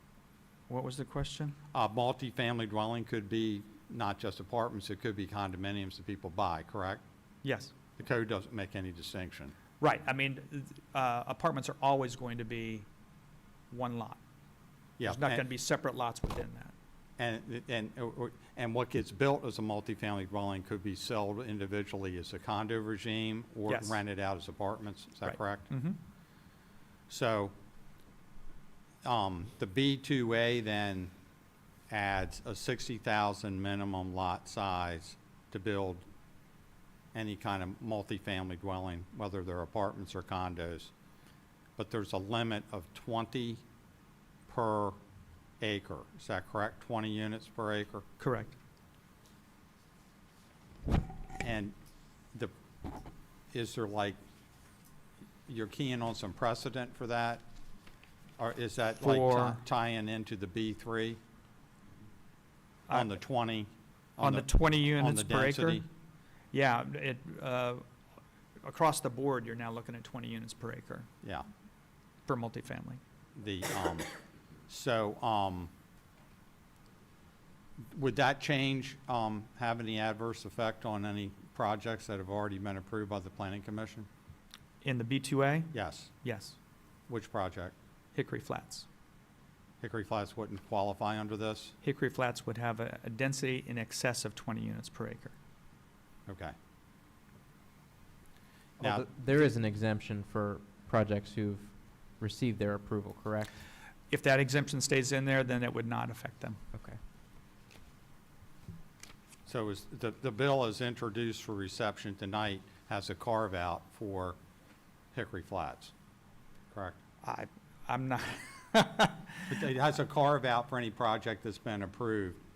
What was the question? A multifamily dwelling could be not just apartments, it could be condominiums that people buy, correct? Yes. The code doesn't make any distinction. Right, I mean, uh, apartments are always going to be one lot. Yeah, There's not and- going to be separate lots within that. And, and, or- or- and what gets built as a multifamily dwelling could be sold individually as a condo regime or Yes. rented out as apartments, is that Right. correct? Mm-hmm. So, um, the B2A then adds a 60,000 minimum lot size to build any kind of multifamily dwelling, whether they're apartments or condos. But there's a limit of 20 per acre, is that correct? 20 units per acre? Correct. And the, is there like, you're keying on some precedent for that? Or is that like For- ti- tying into the B3 I- on the 20? Uh, On the 20 on units the per acre? density? Yeah, it, uh, across the board, you're now looking at 20 units per acre Yeah, for multifamily. the, um, so, um, would that change, um, have any adverse effect on any projects that have already been approved by the planning commission? In the B2A, Yes, yes, which project? Hickory Flats. Hickory Flats wouldn't qualify under this? Hickory Flats would have a a density in excess of 20 units per acre. Okay. Now- Although there is an exemption for projects who've received their approval, correct? If that exemption stays in there, then it would not affect them. Okay. So is, the, the bill is introduced for reception tonight, has a carve-out for Hickory Flats, correct? I, I'm not, It it has a carve-out for any project that's been approved.